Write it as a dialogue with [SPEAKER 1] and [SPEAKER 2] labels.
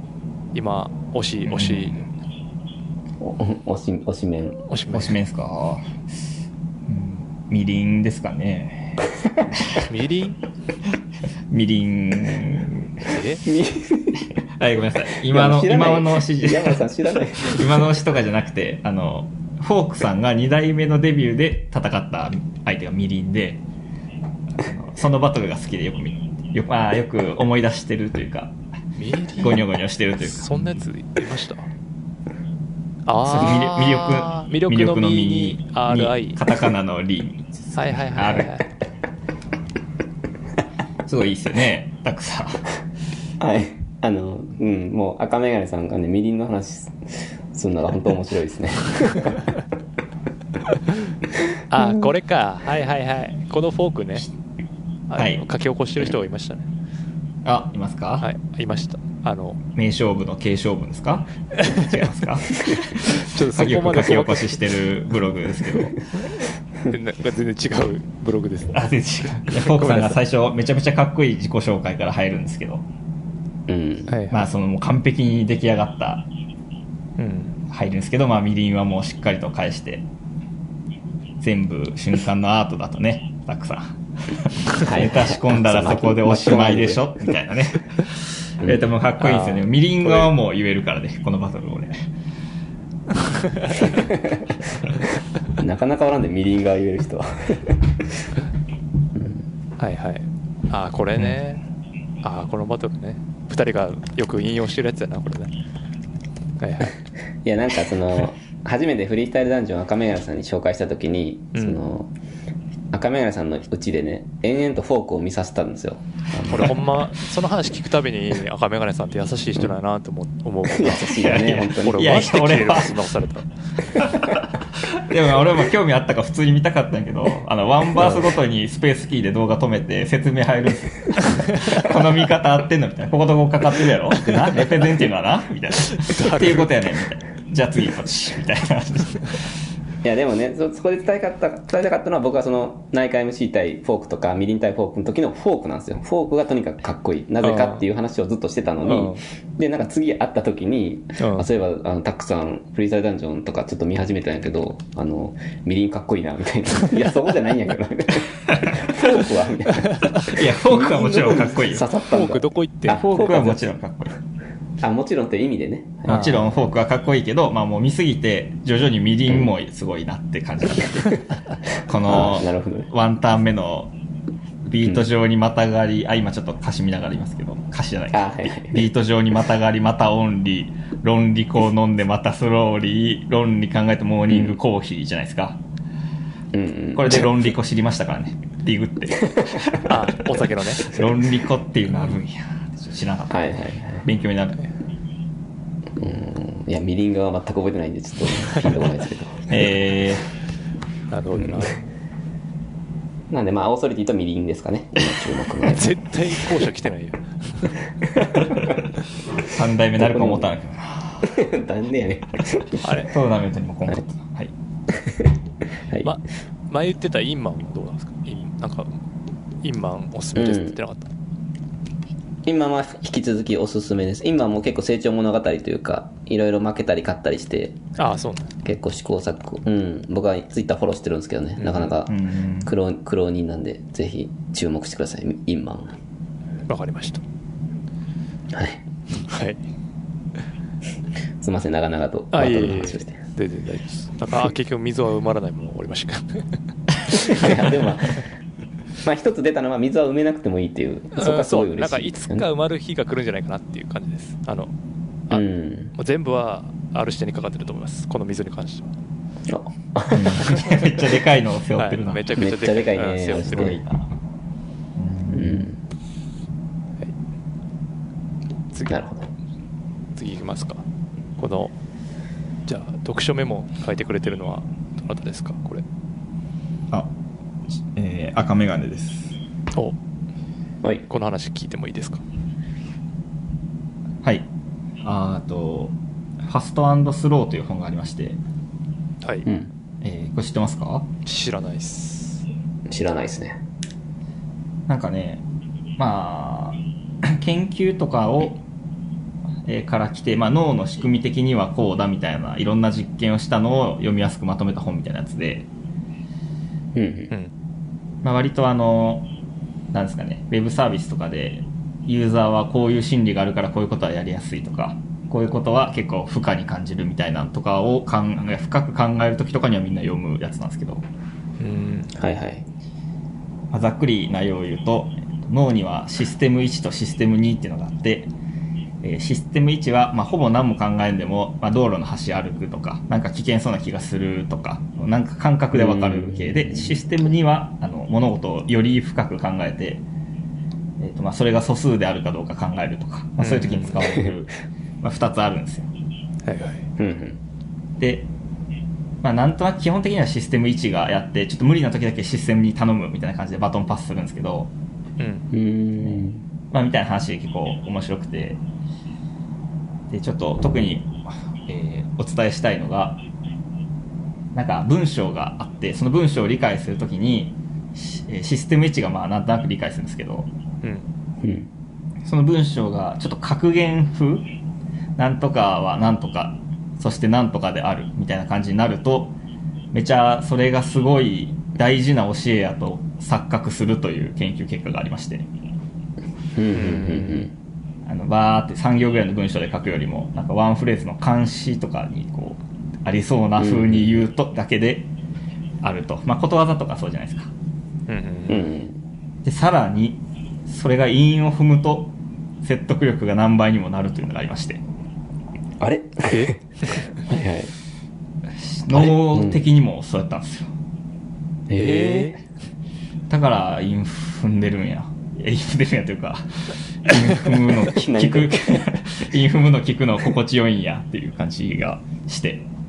[SPEAKER 1] 今推し推し
[SPEAKER 2] おおし、おし めん。
[SPEAKER 1] 推し
[SPEAKER 3] おしめんすか、うんみりんですかね。
[SPEAKER 1] みりん
[SPEAKER 3] みりん。
[SPEAKER 1] え
[SPEAKER 3] はい、ごめんなさい。今の、
[SPEAKER 2] いや知らない
[SPEAKER 3] 今の指示。
[SPEAKER 2] 山田さん知らない。
[SPEAKER 3] 今の推しとかじゃなくて、あの、フォークさんが2代目のデビューで戦った相手がみりんで、あのそのバトルが好きでよく見よくあーよく思い出してるというか、
[SPEAKER 1] みりん
[SPEAKER 3] ゴニョゴニョしてるというか、
[SPEAKER 1] そんなやついました
[SPEAKER 3] あ
[SPEAKER 1] ああ、
[SPEAKER 3] 魅力
[SPEAKER 1] 魅力の
[SPEAKER 3] ミ
[SPEAKER 1] ミ
[SPEAKER 3] に
[SPEAKER 1] に、
[SPEAKER 3] に
[SPEAKER 1] RI
[SPEAKER 3] カ。タカナのリに
[SPEAKER 1] はいはいはいはいはい。
[SPEAKER 3] すごいいいっすよね、たくさん。
[SPEAKER 2] はい。あの、うん、もう赤メガネさんがね、みりんの話するのが本当面白い ですね。
[SPEAKER 1] あーこれか。はいはいはい。このフォークね。あの
[SPEAKER 3] はい
[SPEAKER 1] 書き起こしてる人がいましたね。
[SPEAKER 3] あ、いますか、
[SPEAKER 1] はい、いました。あの、
[SPEAKER 3] 名勝負の継勝負ですか違いますか
[SPEAKER 1] ちょっとそ
[SPEAKER 3] 作業
[SPEAKER 1] こま
[SPEAKER 3] 書
[SPEAKER 1] で
[SPEAKER 3] き起こししてるブログですけど。
[SPEAKER 1] なんか全然違うブログです。
[SPEAKER 3] あ、全然違う。いやフォークさんが最初、めちゃめちゃかっこいい自己紹介から入るんですけど、
[SPEAKER 2] うん。
[SPEAKER 1] はい
[SPEAKER 3] まあ、そのもう完璧に出来上がった、
[SPEAKER 1] うん。
[SPEAKER 3] 入るんですけど、まあ、みりんはもうしっかりと返して、全部瞬間のアートだとね、たくさん。
[SPEAKER 2] は
[SPEAKER 3] ネタ仕込んだらそこでおしまいでしょみたいなね。
[SPEAKER 2] うん
[SPEAKER 3] えっと、もうかっこいいですよね。
[SPEAKER 1] あー
[SPEAKER 3] みりん側も言えるからね、このバトル俺。
[SPEAKER 2] なかなかおらんで、みりんが言える人は。
[SPEAKER 1] はいはい。あーこれね。あーこのバトルね。二人がよく引用してるやつやな、これね。はいはい。
[SPEAKER 2] いや、なんかその、初めてフリースタイルダンジョン赤メガネさんに紹介したときに、
[SPEAKER 1] うん
[SPEAKER 2] その、赤メガネさんのうちでね、延々とフォークを見させたんですよ。あの
[SPEAKER 1] 俺ほんまその話聞くたびに赤眼鏡さんって優しい人だなと思う思う
[SPEAKER 2] 優しいよ
[SPEAKER 3] いやい
[SPEAKER 2] ね、
[SPEAKER 3] や
[SPEAKER 2] 本当に。
[SPEAKER 1] 俺
[SPEAKER 3] いや
[SPEAKER 1] マジでキレる
[SPEAKER 3] 俺は
[SPEAKER 1] わそんな押されたら
[SPEAKER 3] でも俺も興味あったから普通に見たかったんやけど、あの、ワンバースごとにスペースキーで動画止めて説明入るんですよ。 この見方合ってんのみたいな。こことここかかってるやろってな。レペゼンっていうのはなみたいな。っていうことやねん、みたいな。じゃあ次こっち、みたいな。
[SPEAKER 2] いやでもねそそこで伝えたかった伝えたかったのは僕はその内科 MC 対フォークとかみりん対フォークの時のフォークなんですよフォークがとにかくかっこいいなぜかっていう話をずっとしてたのにでなんか次会った時に
[SPEAKER 1] うん
[SPEAKER 2] あそういえばあのたくさんフリースタイルダンジョンとかちょっと見始めたんやけどあのみりんかっこいいなみたいないやそこじゃないんやけどフォークはみたいない
[SPEAKER 3] や、フォークはもちろんかっこいいよ。
[SPEAKER 2] 刺さ
[SPEAKER 3] フ
[SPEAKER 2] った
[SPEAKER 1] フ
[SPEAKER 2] んだ
[SPEAKER 1] ォークどこ行って
[SPEAKER 2] あ
[SPEAKER 1] ん
[SPEAKER 3] ォークはもちろんかっこいい。
[SPEAKER 2] あもちろんって意味でね
[SPEAKER 1] あー
[SPEAKER 3] もちろんフォークはかっこいいけど、まあもう見すぎて、徐々にみりんもすごいなって感じ だった。この
[SPEAKER 2] あーなるほどね、
[SPEAKER 3] ワンターン目のビート上にまたがり、あ、今ちょっと歌詞見ながら言いますけど、歌詞じゃない
[SPEAKER 2] あはいはい
[SPEAKER 3] ビート上にまたがり、またオンリー、論理こう飲んでまたスローリー、論理考えてモーニングコーヒーじゃないですか。
[SPEAKER 2] うんうん
[SPEAKER 3] これで論理こ知りましたからね。ディグ って。
[SPEAKER 1] あお酒のね
[SPEAKER 3] 論理こっていうのあるんや。知らなかった。
[SPEAKER 2] はいはいはい
[SPEAKER 3] 勉強になるね。
[SPEAKER 2] うんいやみりんが全く覚えてないんでちょっとピンとこないですけど
[SPEAKER 3] え
[SPEAKER 1] なるほどな
[SPEAKER 2] なんでまあオーソリティとみりんですかね今注目の
[SPEAKER 1] 絶対校舎来てないよ
[SPEAKER 3] ー、三代目なるか思ったんだけど。
[SPEAKER 2] 残念やね
[SPEAKER 1] あれ、
[SPEAKER 3] トーナメントにも今回ったな。はい。
[SPEAKER 2] はい、
[SPEAKER 1] ま、前言ってたインマンはどうなんですかインなんかインマンおすすめですって言ってなかっ
[SPEAKER 2] 今は引き続きおすすめです。今も結構成長物語というか、いろいろ負けたり勝ったりして、
[SPEAKER 1] ああ、そうなん
[SPEAKER 2] 結構試行錯誤。うん。僕はツイッターフォローしてるんですけどね、なかなか
[SPEAKER 3] うん
[SPEAKER 2] 苦労苦労人なんで、ぜひ注目してください、インマン。
[SPEAKER 1] わかりました。
[SPEAKER 2] はい。
[SPEAKER 1] はい。
[SPEAKER 2] すいません、長々と
[SPEAKER 1] あ、
[SPEAKER 2] バト
[SPEAKER 1] いえい
[SPEAKER 2] ル
[SPEAKER 1] え
[SPEAKER 2] の
[SPEAKER 1] いえ。
[SPEAKER 2] 話をして。
[SPEAKER 1] 全然大丈夫です。なんか、あ結局水は埋まらないもの終わりましたけど
[SPEAKER 2] いやでもまあ、まあ一つ出たのは水は埋めなくてもいいっていう、そこ
[SPEAKER 1] うん
[SPEAKER 2] はすごい
[SPEAKER 1] なん
[SPEAKER 2] 嬉
[SPEAKER 1] か
[SPEAKER 2] しい
[SPEAKER 1] い
[SPEAKER 2] で
[SPEAKER 1] つ
[SPEAKER 2] す
[SPEAKER 1] か
[SPEAKER 2] よね、
[SPEAKER 1] 埋まる日が来るんじゃないかなっていう感じです。あの、あ
[SPEAKER 2] うん。
[SPEAKER 1] もう全部は R 視点にかかってると思います。この水に関しては。
[SPEAKER 2] あ
[SPEAKER 3] めっちゃでかいのを背負って
[SPEAKER 1] は
[SPEAKER 3] るな。
[SPEAKER 1] いめちゃ
[SPEAKER 2] め
[SPEAKER 1] く
[SPEAKER 2] っ
[SPEAKER 1] ち
[SPEAKER 2] ち
[SPEAKER 1] ゃ
[SPEAKER 2] ゃで
[SPEAKER 1] で
[SPEAKER 2] か
[SPEAKER 1] かい。
[SPEAKER 2] い
[SPEAKER 1] うん
[SPEAKER 2] ね、
[SPEAKER 1] 背負ってる
[SPEAKER 2] あれすごいな うん。
[SPEAKER 1] 次
[SPEAKER 2] なるほど。
[SPEAKER 1] 次いきますかこのじゃあ読書メモ書いてくれてるのはどなたですかこれ
[SPEAKER 3] あ、えー、赤眼鏡です。
[SPEAKER 1] お
[SPEAKER 2] はい。
[SPEAKER 1] この話聞いてもいいですか
[SPEAKER 3] はい。あーあと、ファストスローという本がありまして、
[SPEAKER 1] はい、
[SPEAKER 2] うん。
[SPEAKER 3] えーこれ知ってますか
[SPEAKER 1] 知らないっす
[SPEAKER 2] 知らないですね。
[SPEAKER 3] なんかね、まあ、 研究とかを、えーから来て、まあ、脳の仕組み的にはこうだみたいな、いろんな実験をしたのを読みやすくまとめた本みたいなやつで、
[SPEAKER 2] うん
[SPEAKER 1] うん
[SPEAKER 3] まあ、割とあの、なんですかね、ウェブサービスとかで、ユーザーはこういう心理があるからこういうことはやりやすいとか、こういうことは結構負荷に感じるみたいなのとかを考え、深く考えるときとかにはみんな読むやつなんですけど、
[SPEAKER 1] うん
[SPEAKER 2] うん。はいはい。
[SPEAKER 3] まあざっくり内容を言うとえっと脳にはシステム1とシステム2っていうのがあって、えーシステム1は、まあ、ほぼ何も考えんでも、まあ、道路の端歩くとかなんか危険そうな気がするとかなんか感覚でわかる系
[SPEAKER 2] う
[SPEAKER 3] で
[SPEAKER 2] ん
[SPEAKER 3] システム2はあの物事をより深く考えて、えーとまあ、それが素数であるかどうか考えるとか、まあ、そういう時に使われる、まあ、2つあるんですよ。
[SPEAKER 1] はいはい
[SPEAKER 2] うんうん。
[SPEAKER 3] で、まあ、なんとなく基本的にはシステム1がやってちょっと無理な時だけシステムに頼むみたいな感じでバトンパスするんですけど、
[SPEAKER 1] うん
[SPEAKER 2] うーん。
[SPEAKER 3] まあ、みたいな話結構面白くてでちょっと特に、えーお伝えしたいのがなんか文章があってその文章を理解するときにしえーシステム1がまあなんとなく理解するんですけど
[SPEAKER 1] うん
[SPEAKER 2] うん。
[SPEAKER 3] その文章がちょっと格言風なんとかはなんとかそしてなんとかであるみたいな感じになるとめちゃそれがすごい大事な教えやと錯覚するという研究結果がありまして。
[SPEAKER 2] うんうんうん
[SPEAKER 3] あのバーって3行ぐらいの文章で書くよりもなんかワンフレーズの漢詩とかにこうありそうな風に言うとだけであると、まあ、ことわざとかそうじゃないですか
[SPEAKER 1] うんう
[SPEAKER 2] うん。うんん
[SPEAKER 3] でさらにそれが韻を踏むと説得力が何倍にもなるというのがありまして
[SPEAKER 2] うん。あれ
[SPEAKER 1] え
[SPEAKER 2] はいはい。
[SPEAKER 3] 脳的にもそうやったんですよ
[SPEAKER 2] え
[SPEAKER 3] だから韻踏んでるんやえ韻踏んでるんやというか韻踏むの
[SPEAKER 2] 何
[SPEAKER 3] 聞く韻踏むの聞くの心地よいんやっていう感じがして